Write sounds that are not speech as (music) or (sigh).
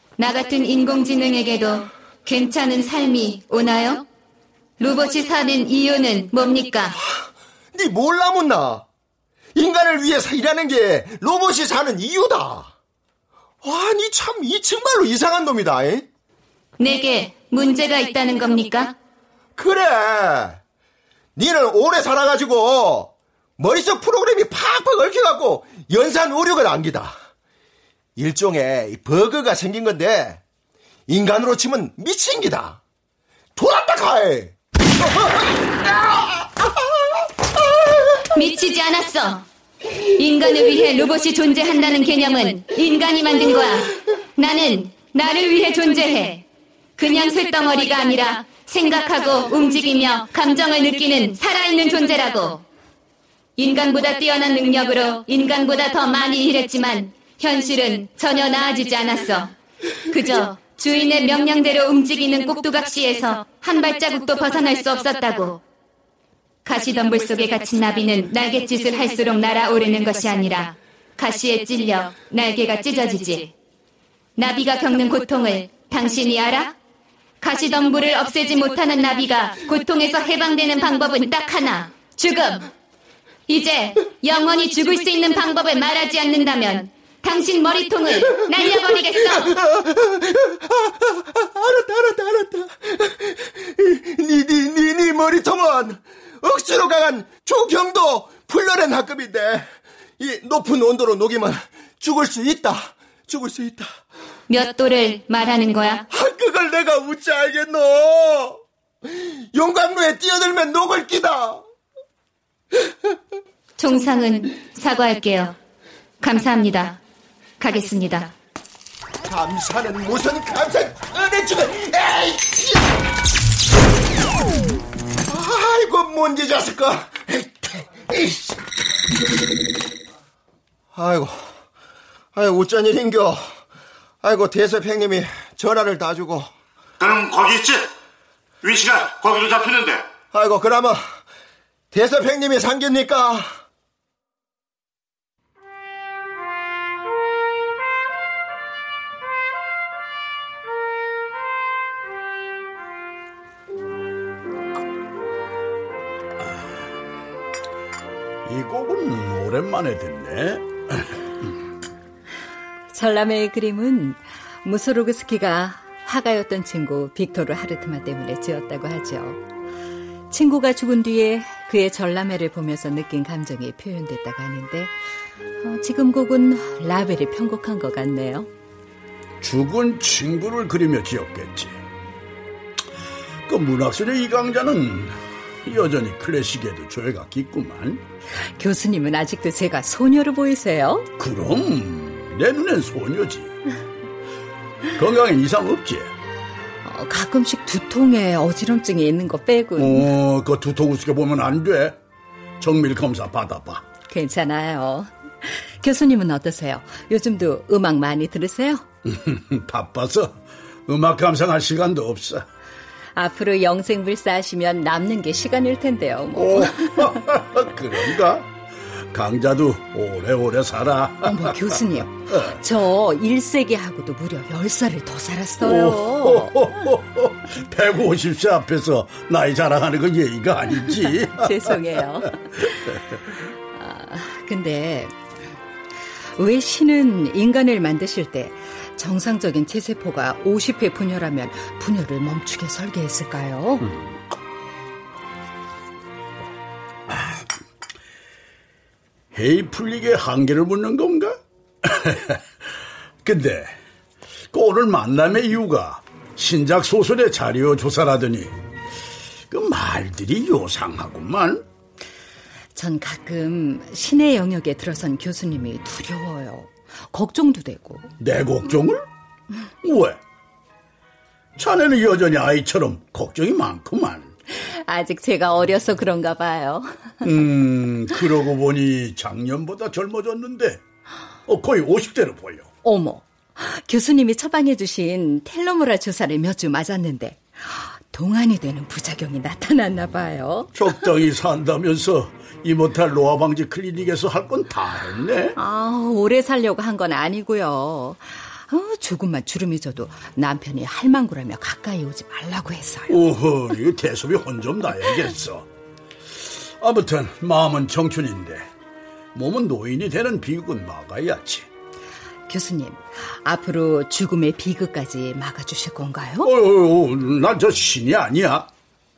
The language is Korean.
나 같은 인공지능에게도 괜찮은 삶이 오나요? 로봇이 사는 이유는 뭡니까? 니 몰라 묻나? 인간을 위해서 일하는 게 로봇이 사는 이유다. 와, 니참 이 정말로 이상한 놈이다. 에? 내게 문제가 있다는 겁니까? 그래. 니는 오래 살아가지고 머릿속 프로그램이 팍팍 얽혀갖고 연산 오류가 남기다. 일종의 버그가 생긴 건데 인간으로 치면 미친 기다. 돌았다 가해. 미치지 않았어. 인간을 위해 로봇이 존재한다는 개념은 인간이 만든 거야. 나는 나를 위해 존재해. 그냥 쇳덩어리가 아니라 생각하고 움직이며 감정을 느끼는 살아있는 존재라고. 인간보다 뛰어난 능력으로 인간보다 더 많이 일했지만 현실은 전혀 나아지지 않았어. 그저 주인의 명령대로 움직이는 꼭두각시에서 한 발자국도 벗어날 수 없었다고. 가시덤불 속에 갇힌 나비는 날갯짓을 할수록 날아오르는 것이 아니라 가시에 찔려 날개가 찢어지지. 나비가 겪는 고통을 당신이 알아? 가시덤불을 없애지 못하는 나비가 고통에서 해방되는 방법은 딱 하나. 죽음. 이제 영원히 죽을 수 있는 방법을 말하지 않는다면 당신 머리통을 날려버리겠어. (laughs) 알았다, 알았다, 알았다. 니, 니, 니, 니 머리통은 억지로 강한 조경도 풀러낸 학급인데 이 높은 온도로 녹이면 죽을 수 있다. 죽을 수 있다. 몇 도를 말하는 거야? 아, 그걸 내가 웃지 알겠노? 용광로에 뛰어들면 녹을 끼다. 총상은 사과할게요. 감사합니다. 가겠습니다. 감사는 무슨 감사? 은혜 주고, 에이! 아이고 뭔지 자식아. 아이고, 아이고 어쩐 일인겨? 아이고 대서팽님이 전화를 다 주고. 그럼 거기 있지? 위치가 거기로 잡히는데. 아이고 그러면 대서팽님이 상깁니까? 오랜만에 듣네. (laughs) 전람회의 그림은 무소로그스키가 화가였던 친구 빅토르 하르트만 때문에 지었다고 하죠. 친구가 죽은 뒤에 그의 전람회를 보면서 느낀 감정이 표현됐다고 하는데 어, 지금 곡은 라벨이 편곡한 것 같네요. 죽은 친구를 그리며 지었겠지. 그 문학소녀 이강자는 여전히 클래식에도 조예가 깊구만. 교수님은 아직도 제가 소녀로 보이세요? 그럼 내 눈엔 소녀지. 건강엔 이상 없지? 어, 가끔씩 두통에 어지럼증이 있는 거 빼곤. 어, 그 두통 우습게 보면 안 돼. 정밀 검사 받아봐. 괜찮아요. 교수님은 어떠세요? 요즘도 음악 많이 들으세요? (laughs) 바빠서 음악 감상할 시간도 없어. 앞으로 영생불사 하시면 남는 게 시간일 텐데요. 뭐. (laughs) 그런가? 강자도 오래오래 살아. 어머 교수님, (laughs) 저 1세기 하고도 무려 10살을 더 살았어요. 150세 앞에서 나이 자랑하는 건 예의가 아니지. (laughs) 죄송해요. 아, 근데 왜 신은 인간을 만드실 때 정상적인 체세포가 50회 분열하면 분열을 멈추게 설계했을까요? 음. 회의 풀리게 한계를 묻는 건가? (laughs) 근데 그 오늘 만남의 이유가 신작 소설의 자료 조사라더니 그 말들이 요상하구만. 전 가끔 신의 영역에 들어선 교수님이 두려워요. 걱정도 되고. 내 걱정을? 왜? 자네는 여전히 아이처럼 걱정이 많구만. 아직 제가 어려서 그런가 봐요. (laughs) 음, 그러고 보니 작년보다 젊어졌는데, 어, 거의 50대로 보여. 어머, 교수님이 처방해 주신 텔로모라 주사를 몇 주 맞았는데, 동안이 되는 부작용이 나타났나 봐요. 적당히 산다면서 이모탈 노화 방지 클리닉에서 할 건 다 했네. 아, 오래 살려고 한 건 아니고요. 어, 조금만 주름이 져도 남편이 할망구라며 가까이 오지 말라고 했어요. 오호, 이거 대소비 혼 좀 나야겠어. 아무튼 마음은 청춘인데 몸은 노인이 되는 비극은 막아야지. 교수님, 앞으로 죽음의 비극까지 막아주실 건가요? 어, 난저 신이 아니야.